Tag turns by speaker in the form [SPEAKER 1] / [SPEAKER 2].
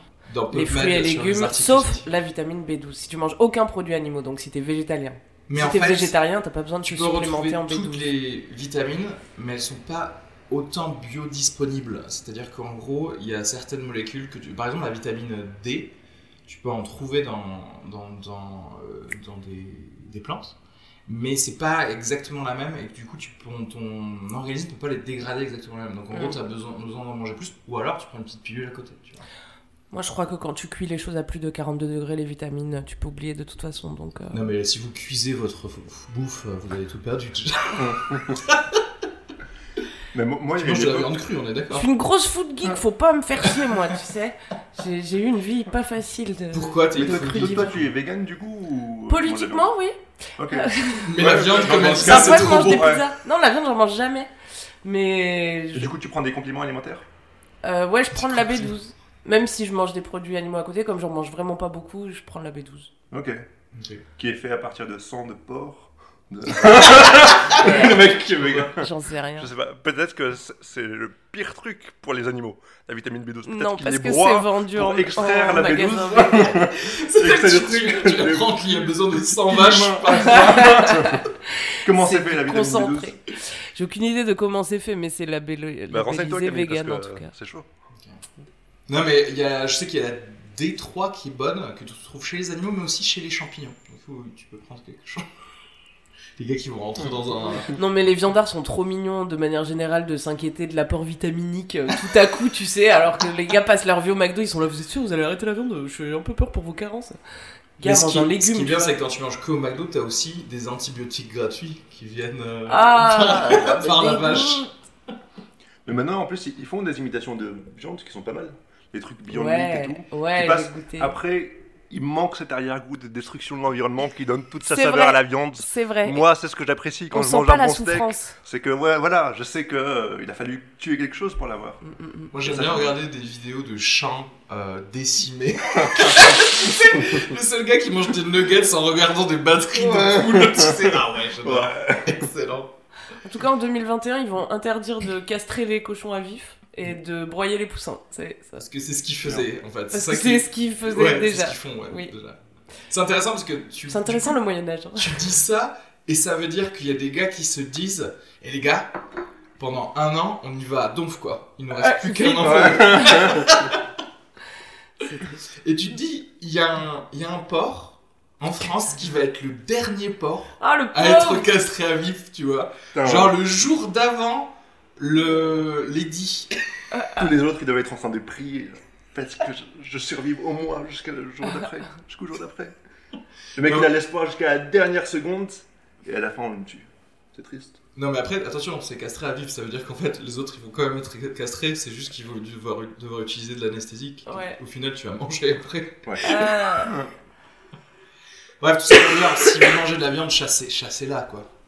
[SPEAKER 1] Dans PubMed,
[SPEAKER 2] les fruits et
[SPEAKER 1] sur Bah, les
[SPEAKER 2] légumes
[SPEAKER 1] articles
[SPEAKER 2] sauf
[SPEAKER 1] scientifiques.
[SPEAKER 2] la vitamine B12 si tu manges aucun produit animaux donc si tu es végétalien.
[SPEAKER 1] Mais
[SPEAKER 2] si
[SPEAKER 1] en
[SPEAKER 2] t'es
[SPEAKER 1] fait,
[SPEAKER 2] végétarien, t'as pas besoin de te
[SPEAKER 1] Tu peux retrouver
[SPEAKER 2] supplémenter en B12.
[SPEAKER 1] toutes les vitamines, mais elles sont pas autant biodisponibles. C'est-à-dire qu'en gros, il y a certaines molécules que tu... Par exemple, la vitamine D, tu peux en trouver dans, dans, dans, euh, dans des, des plantes, mais c'est pas exactement la même, et que du coup, tu peux, ton organisme peut pas les dégrader exactement la même. Donc en gros,
[SPEAKER 2] Mm.
[SPEAKER 1] tu as besoin, besoin d'en manger plus, ou alors tu prends une petite pilule à côté. Tu vois.
[SPEAKER 2] Moi, je crois que quand tu cuis les choses à plus de 42 degrés, les vitamines, tu peux oublier de toute façon. Donc, euh,
[SPEAKER 1] Non mais si vous cuisez votre f- f- bouffe, euh, vous avez tout perdu. Tu
[SPEAKER 3] Mais moi, moi, il y a
[SPEAKER 1] manges
[SPEAKER 3] une
[SPEAKER 1] de la
[SPEAKER 3] époque-
[SPEAKER 1] viande crue, on est
[SPEAKER 2] je
[SPEAKER 1] d'accord
[SPEAKER 2] suis une grosse food geek, faut pas me faire chier, moi, tu sais. J'ai j'ai eu une vie pas facile. De...
[SPEAKER 1] Pourquoi t'es
[SPEAKER 3] Mais
[SPEAKER 1] une
[SPEAKER 3] toi,
[SPEAKER 1] food
[SPEAKER 3] toi,
[SPEAKER 1] geek
[SPEAKER 3] toi, tu es vegan du coup ou-
[SPEAKER 2] Politiquement, oui.
[SPEAKER 3] Ok.
[SPEAKER 1] Mais la
[SPEAKER 3] Ouais,
[SPEAKER 1] viande,
[SPEAKER 3] dans
[SPEAKER 1] comme
[SPEAKER 3] le
[SPEAKER 1] elle
[SPEAKER 3] cas,
[SPEAKER 1] ça,
[SPEAKER 3] c'est
[SPEAKER 2] Parfois, je
[SPEAKER 3] trop
[SPEAKER 2] mange
[SPEAKER 3] bon,
[SPEAKER 2] des
[SPEAKER 3] ouais.
[SPEAKER 2] pizzas. Non, la viande, j'en mange jamais. Mais.
[SPEAKER 3] Et
[SPEAKER 2] je-
[SPEAKER 3] Du coup, tu prends des compliments alimentaires
[SPEAKER 2] euh, ouais, je prends de la B12. Même si je mange des produits animaux à côté, comme j'en mange vraiment pas beaucoup, je prends de la B12.
[SPEAKER 3] Ok.
[SPEAKER 1] Ok.
[SPEAKER 3] Qui est fait à partir de sang de porc de- Le mec qui est vegan.
[SPEAKER 2] J'en sais rien.
[SPEAKER 3] Je sais pas, peut-être que c'est c'est le pire truc pour les animaux, la vitamine B12. Peut-être
[SPEAKER 2] Non,
[SPEAKER 3] qu'ils
[SPEAKER 2] parce
[SPEAKER 3] les
[SPEAKER 2] que c'est
[SPEAKER 3] broient
[SPEAKER 2] vendu
[SPEAKER 3] pour
[SPEAKER 2] en,
[SPEAKER 3] extraire
[SPEAKER 2] en
[SPEAKER 3] la
[SPEAKER 2] magasin.
[SPEAKER 3] B12.
[SPEAKER 1] C'est
[SPEAKER 3] Et que c'est
[SPEAKER 1] que
[SPEAKER 3] le
[SPEAKER 1] tu,
[SPEAKER 3] truc
[SPEAKER 1] tu
[SPEAKER 3] de-
[SPEAKER 1] apprends qu'il y a besoin de 100 vaches. par-
[SPEAKER 3] Comment
[SPEAKER 2] C'est
[SPEAKER 3] c'est fait la vitamine
[SPEAKER 2] Concentré.
[SPEAKER 3] B12
[SPEAKER 2] J'ai aucune idée de comment c'est fait, mais c'est labello-
[SPEAKER 3] Bah, renseigne-toi,
[SPEAKER 2] labellisé
[SPEAKER 3] Camille,
[SPEAKER 2] vegan en
[SPEAKER 3] parce
[SPEAKER 2] tout
[SPEAKER 3] que
[SPEAKER 2] cas.
[SPEAKER 3] c'est chaud.
[SPEAKER 1] Non, mais il y a, je sais qu'il y a la D3 qui est bonne, que tu trouves chez les animaux, mais aussi chez les champignons. Donc oui, tu peux prendre quelque chose. Les gars qui vont rentrer dans un.
[SPEAKER 2] Non mais les viandards sont trop mignons de manière générale de s'inquiéter de l'apport vitaminique euh, tout à coup, tu sais, alors que les gars passent leur vie au McDo, ils sont là, vous êtes sûr, vous allez arrêter la viande, je suis un peu peur pour vos carences. Gars,
[SPEAKER 1] Mais ce,
[SPEAKER 2] mange
[SPEAKER 1] qui,
[SPEAKER 2] un
[SPEAKER 1] ce
[SPEAKER 2] légume.
[SPEAKER 1] qui est
[SPEAKER 2] tu
[SPEAKER 1] bien,
[SPEAKER 2] vois.
[SPEAKER 1] c'est que quand tu manges que au McDo, t'as aussi des antibiotiques gratuits qui viennent. euh, par-
[SPEAKER 2] Ah,
[SPEAKER 1] par la
[SPEAKER 2] dégoûte.
[SPEAKER 1] vache.
[SPEAKER 3] Mais maintenant, en plus, ils ils font des imitations de viande qui sont pas mal. Les trucs Beyond Meat et
[SPEAKER 2] Ouais,
[SPEAKER 3] tout.
[SPEAKER 2] ouais,
[SPEAKER 3] Qui passe
[SPEAKER 2] j'ai goûté.
[SPEAKER 3] Après, il manque cet arrière-goût de destruction de l'environnement qui donne toute sa
[SPEAKER 2] C'est
[SPEAKER 3] saveur
[SPEAKER 2] vrai.
[SPEAKER 3] à la viande.
[SPEAKER 2] C'est vrai.
[SPEAKER 3] Moi, c'est ce que j'apprécie quand
[SPEAKER 2] on
[SPEAKER 3] je
[SPEAKER 2] sent
[SPEAKER 3] mange
[SPEAKER 2] pas
[SPEAKER 3] un
[SPEAKER 2] la
[SPEAKER 3] bon steak.
[SPEAKER 2] souffrance.
[SPEAKER 3] C'est que, ouais, voilà, je sais que euh, il a fallu tuer quelque chose pour l'avoir.
[SPEAKER 2] Mm, mm, mm.
[SPEAKER 1] Moi j'aime
[SPEAKER 3] Ça,
[SPEAKER 1] bien
[SPEAKER 3] c'est-
[SPEAKER 1] regarder des vidéos de champs euh, décimés. C'est le seul gars qui mange des nuggets en regardant des batteries
[SPEAKER 3] Ouais.
[SPEAKER 1] de poules. Tu sais, ah ouais, j'adore.
[SPEAKER 3] Ouais.
[SPEAKER 1] Excellent.
[SPEAKER 2] En tout cas, en 2021, ils vont interdire de castrer les cochons à vif et de broyer les poussins. C'est ça.
[SPEAKER 1] Parce que c'est ce qu'ils faisaient en fait.
[SPEAKER 2] Parce
[SPEAKER 1] ça
[SPEAKER 2] que
[SPEAKER 1] qui-
[SPEAKER 2] c'est ce qu'ils faisaient
[SPEAKER 1] Ouais, c'est
[SPEAKER 2] déjà.
[SPEAKER 1] ce qu'ils font, ouais,
[SPEAKER 2] Oui.
[SPEAKER 1] déjà. C'est intéressant parce que tu,
[SPEAKER 2] C'est intéressant le Moyen Âge. hein.
[SPEAKER 1] tu dis ça et ça veut dire qu'il y a des gars qui se disent Et les gars, pendant un an, on y va à donf quoi. Il ne reste
[SPEAKER 2] Ah,
[SPEAKER 1] plus
[SPEAKER 2] vite.
[SPEAKER 1] qu'un enfant.
[SPEAKER 3] Ouais.
[SPEAKER 1] Et tu te dis, il y, a un- il y a un port en France qui va être le dernier port
[SPEAKER 2] Ah, le
[SPEAKER 1] à être
[SPEAKER 2] pauvre
[SPEAKER 1] castré à vif, tu vois.
[SPEAKER 3] Putain,
[SPEAKER 1] Genre le jour d'avant, le l'édit.
[SPEAKER 3] Tous les autres, ils doivent être en train de prier. Parce que je, je survive au moins jusqu'à le jour d'après. Jusqu'au jour d'après. Le mec,
[SPEAKER 1] Non.
[SPEAKER 3] il a l'espoir jusqu'à la dernière seconde. Et à la fin, on le tue. C'est triste.
[SPEAKER 1] Non mais après, attention, c'est castré à vif, ça veut dire qu'en fait les autres ils vont quand même être castrés, c'est juste qu'ils vont devoir, devoir utiliser de l'anesthésie. qui-
[SPEAKER 2] Ouais.
[SPEAKER 1] Au final, tu vas manger après.
[SPEAKER 3] Ouais.
[SPEAKER 2] Ah.
[SPEAKER 1] Bref, tout ça pour dire, si vous mangez de la viande, chassez, chassez-la quoi.